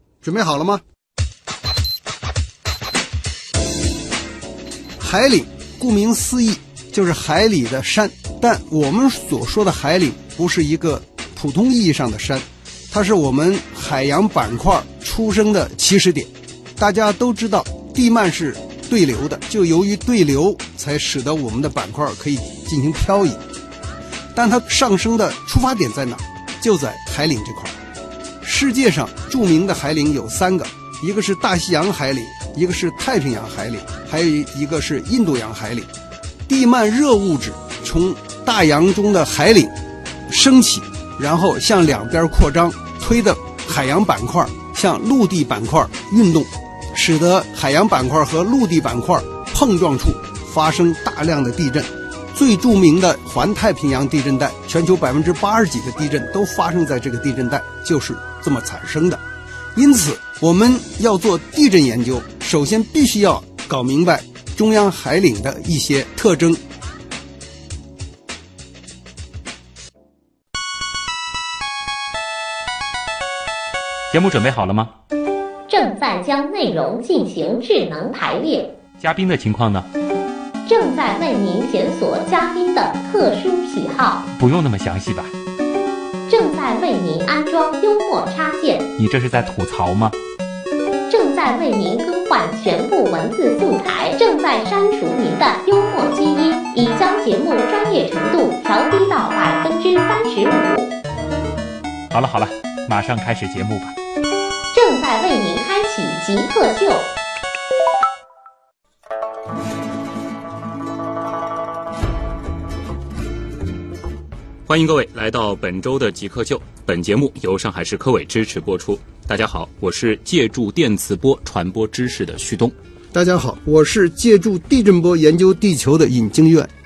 准备好了吗？海岭，顾名思义就是海里的山，但我们所说的海岭不是一个普通意义上的山，它是我们海洋板块出生的起始点。大家都知道。地幔是对流的，就由于对流，才使得我们的板块可以进行漂移。但它上升的出发点在哪？就在海岭这块。世界上著名的海岭有三个，一个是大西洋海岭，一个是太平洋海岭，还有一个是印度洋海岭。地幔热物质从大洋中的海岭升起，然后向两边扩张，推的海洋板块向陆地板块运动。使得海洋板块和陆地板块碰撞处发生大量的地震，最著名的环太平洋地震带，全球百分之八十几的地震都发生在这个地震带，就是这么产生的。因此，我们要做地震研究，首先必须要搞明白中央海岭的一些特征。节目准备好了吗？正在将内容进行智能排列，嘉宾的情况呢？正在为您检索嘉宾的特殊喜好，不用那么详细吧？正在为您安装幽默插件，你这是在吐槽吗？正在为您更换全部文字素材，正在删除您的幽默基因，已将节目专业程度调低到百分之三十五。好了好了，马上开始节目吧。正在为您极客秀，欢迎各位来到本周的极客秀。本节目由上海市科委支持播出。大家好，我是借助电磁波传播知识的旭东。大家好，我是借助地震波研究地球的尹经院。